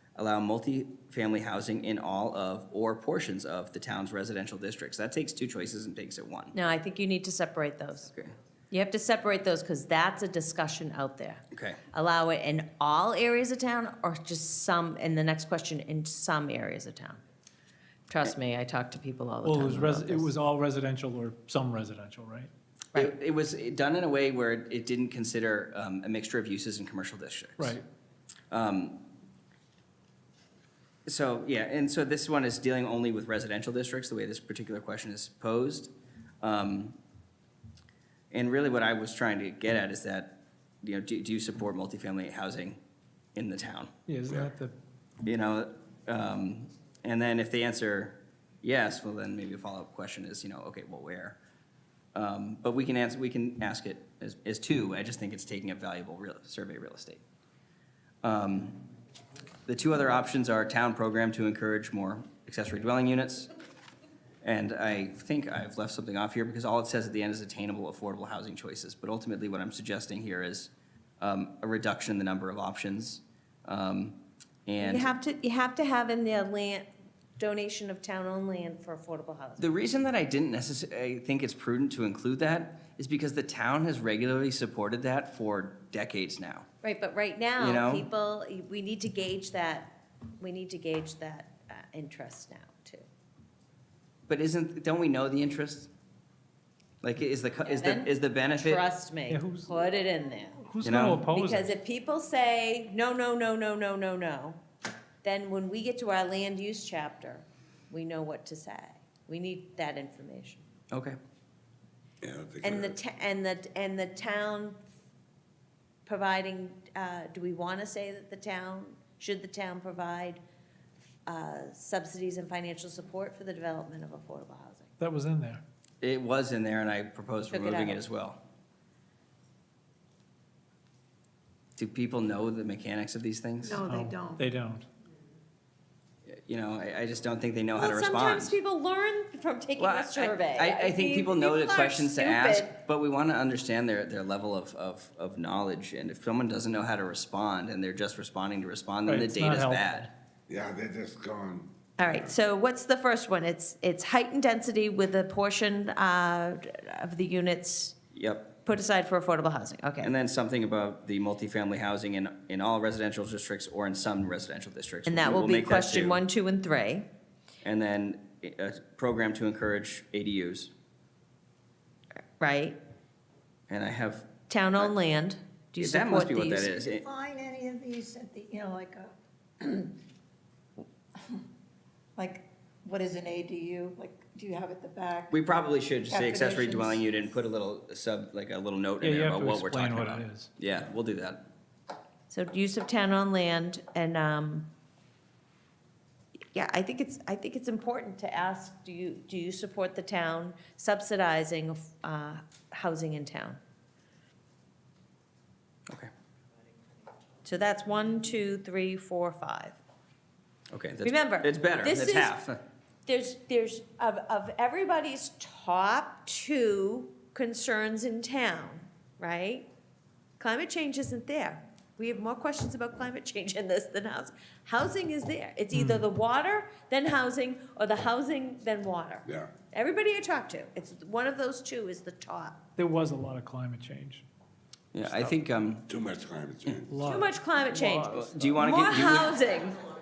Allow multifamily housing in all of or portions of the town's residential districts. That takes two choices and makes it one. no, I think you need to separate those. Okay. You have to separate those because that's a discussion out there. Okay, Allow it in all areas of town or just some, and the next question, in some areas of town? Trust me, I talk to people all the Well, it time was, about res- it this. was all residential or some residential, right? it, it was done in a way where it didn't consider um, a mixture of uses in commercial districts. Right. So, yeah, and so this one is dealing only with residential districts, the way this particular question is posed. Um, And really what I was trying to get at is that, you know, do, do you support multifamily housing in the town? Yeah, isn't that the, You know, um, and then if they answer yes, well, then maybe a follow-up question is, you know, okay, well, where? Um, But we can answer, we can ask it as, as two, I just think it's taking up valuable real, survey real estate. Um, The two other options are town program to encourage more accessory dwelling units. And I think I've left something off here because all it says at the end is attainable, affordable housing choices. But ultimately, what I'm suggesting here is um, a reduction in the number of options. um, And. You have to, you have to have in there land, donation of town-owned land for affordable housing. The reason that I didn't necessarily think it's prudent to include that is because the town has regularly supported that for decades now. Right, but right You now, know? people, we need to gauge that, we need to gauge that uh, interest now, too. But isn't, don't we know the interest? Like, is the, co- is the, Evan? is the benefit? Trust me, Yeah, who's- put it in there. who's You going to know? oppose Because it? if people say, no, no, no, no, no, no, no, then when we get to our land use chapter, we know what to say. We need that information. Okay, Yeah, I don't think And the, we're- t- and the, and the town providing, uh, do we want to say that the town, should the town provide uh, subsidies and financial support for the development of affordable housing? That was in there. it was in there and I proposed Took it removing it out. as well. Do people know the mechanics of these things? No, they Oh, don't. They don't. You know, I, I just don't think they know how to Well, respond. sometimes people learn from taking Well, I- a survey. I, I think mean, people know the are questions to ask, stupid. but we want to understand their, their level of, of, of knowledge. And if someone doesn't know how to respond and they're just responding to respond, then Right, the it's not data's helpful. bad. Yeah, they're just gone. All right, so what's the first one? It's, it's height and density with a portion uh, of the units Yep. put aside for affordable housing, okay. And then something about the multifamily housing in, in all residential districts or in some residential districts. And that We will be make question two. one, two, and three. And then a program to encourage ADUs. right? And I have, Town-owned land, do you that support must be what these? that is. It- Find any of these at the, you know, like a, like, what is an ADU? Like, do you have at the back? We probably should just say accessory Definitions. dwelling unit and put a little sub, like a little note Yeah, in you there have about to what we're explain talking what about. it is. Yeah, we'll do that. So use of town-owned land and, um, yeah, I think it's, I think it's important to ask, do you, do you support the town subsidizing, uh, housing in town? Okay, So that's one, two, three, four, five. okay. that's- Remember, It's better, this it's is- half. There's, there's, of, of everybody's top two concerns in town, right? Climate change isn't there. We have more questions about climate change in this than housing. Housing is there. It's Hmm. either the water, then housing, or the housing, then water. Yeah. Everybody I talk to, it's, one of those two is the top. There was a lot of climate change. Yeah, I think, um, Too much climate change. Lot. Too much climate change. do you want to More get, do housing.